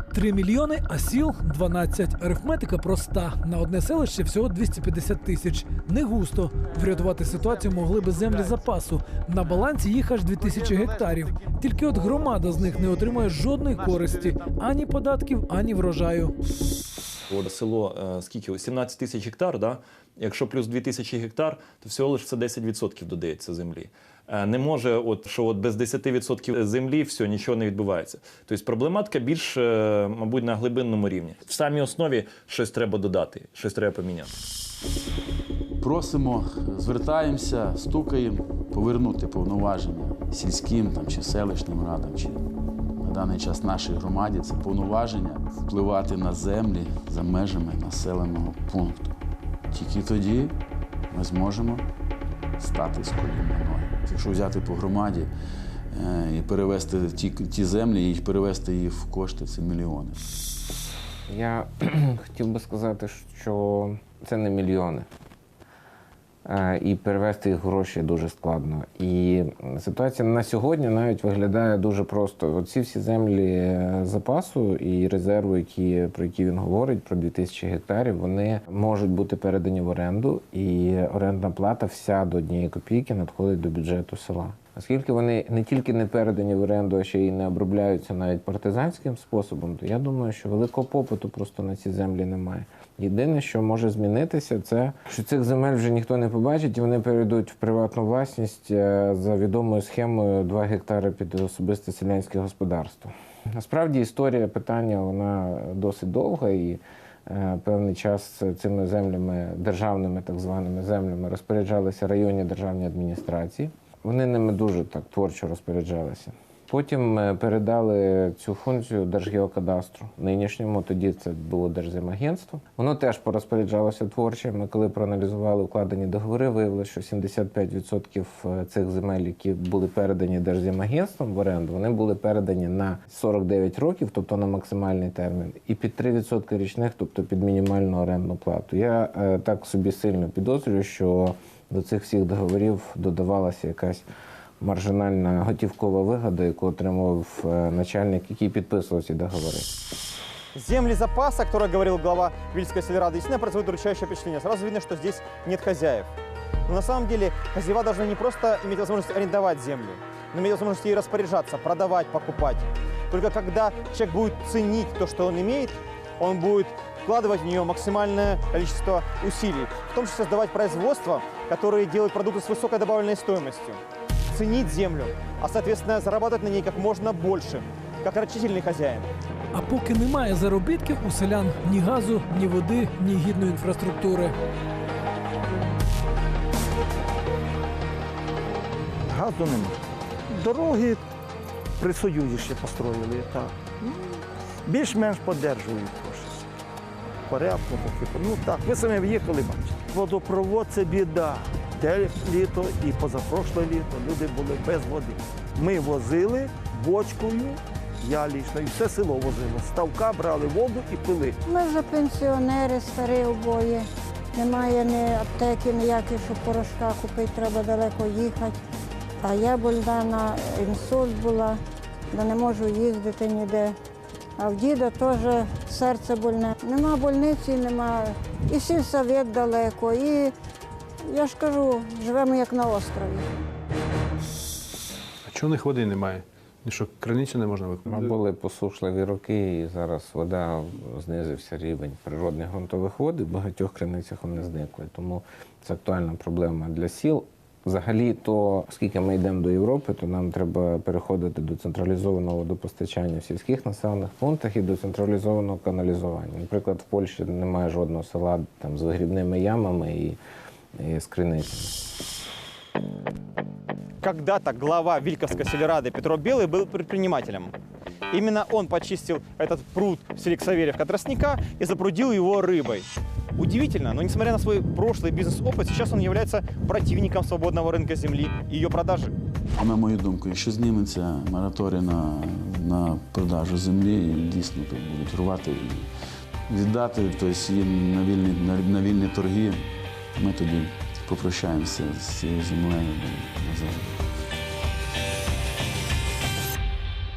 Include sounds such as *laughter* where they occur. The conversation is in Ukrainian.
3 мільйони, а сіл 12. Арифметика проста. На одне селище всього 250 тисяч. Не густо. Врятувати ситуацію могли би землі запасу. На балансі їх аж 2000 гектарів. Тільки от громада з них не отримує жодної користі ані податків, ані врожаю. Село е, скільки 17 тисяч гектар. Да? Якщо плюс 2 тисячі гектар, то всього лише це 10% додається землі. Е, Не може, от що от без 10% землі все нічого не відбувається. Тобто проблематика більш, е, мабуть, на глибинному рівні. В самій основі щось треба додати, щось треба поміняти. Просимо, звертаємося, стукаємо, повернути повноваження сільським там, чи селищним радам, чи на даний час нашій громаді це повноваження впливати на землі за межами населеного пункту. Тільки тоді ми зможемо стати з колін ноги. Якщо взяти по громаді е, і перевести ті, ті землі, і перевести їх в кошти, це мільйони. Я *clears throat* хотів би сказати, що це не мільйони. Е, І перевести їх гроші дуже складно. І ситуація на сьогодні навіть виглядає дуже просто. Оці всі землі е, запасу і резерву, які, про які він говорить, про 2000 гектарів, вони можуть бути передані в оренду, і орендна плата вся до однієї копійки надходить до бюджету села. Оскільки вони не тільки не передані в оренду, а ще й не обробляються навіть партизанським способом, то я думаю, що великого попиту просто на ці землі немає. Єдине, що може змінитися, це що цих земель вже ніхто не побачить, і вони перейдуть в приватну власність е, за відомою схемою 2 гектари під особисте селянське господарство. Насправді історія питання вона досить довга і. е, Певний час цими землями, державними так званими землями, розпоряджалися районні державні адміністрації. Вони ними дуже так творчо розпоряджалися. Потім е, передали цю функцію Держгеокадастру. Нинішньому тоді це було Держземагентство. Воно теж порозпоряджалося творчо. Ми коли проаналізували укладені договори, виявилося, що 75% цих земель, які були передані Держземагентством в оренду, вони були передані на 49 років, тобто на максимальний термін, і під 3% річних, тобто під мінімальну орендну плату. Я е, так собі сильно підозрюю, що до цих всіх договорів додавалася якась маржинальна готівкова вигода, яку отримав начальник, який підписував ці договори. Земли запаса, о которой говорил глава Вильской сельрады, действительно производит удручающее впечатление. Сразу видно, что здесь нет хозяев. Но на самом деле хозяева должны не просто иметь возможность арендовать землю, но иметь возможность ей распоряжаться, продавать, покупать. Только когда человек будет ценить то, что он имеет, он будет вкладывать в нее максимальное количество усилий, в том числе создавать производства, которые делают продукты с высокой добавленной стоимостью. Ценить землю, а соответственно зарабатывать на ней как можно больше, как рачительный хозяин. А поки немає заробітків, у селян ні газу, ні води, ні гідної інфраструктури. Газу нема. Дороги при Союзі ще построїли. Так. Ну, Більш-менш подержують трошки. Порядку. Ну так, ви самі в'їхали, бачите. Водопровод це біда. Те літо і позапрошле літо люди були без води. Ми возили бочкою, я лічно, і все село возило. Ставка брали воду і пили. Ми вже пенсіонери, старі обоє. Немає ні аптеки ніякої, щоб порошка купити, треба далеко їхати. А я больна на інсульт була, де не можу їздити ніде. А в діда теж серце больне. Нема больниці, нема. І сільсовет далеко. І я ж кажу, живемо як на острові. А чого у них води немає? Що, криницю не можна Ми виконати? були посушливі роки, і зараз вода знизився рівень природних ґрунтових вод, і в багатьох криницях вони зникли. Тому це актуальна проблема для сіл. Взагалі, то оскільки ми йдемо до Європи, то нам треба переходити до централізованого водопостачання в сільських населених пунктах і до централізованого каналізування. Наприклад, в Польщі немає жодного села там з вигрібними ямами і, из Крынеси. Когда-то глава Вильковской селерады Петро Белый был предпринимателем. Именно он почистил этот пруд в селе Ксаверьев тростника и запрудил его рыбой. Удивительно, но несмотря на свой прошлый бизнес-опыт, сейчас он является противником свободного рынка земли и ее продажи. А на мою думку, якщо зніметься мораторій на, на продажу землі, і дійсно будуть рвати і віддати тобто, її на вильные на, на вільні торги. Ми тоді попрощаємося з цією землею назавжди.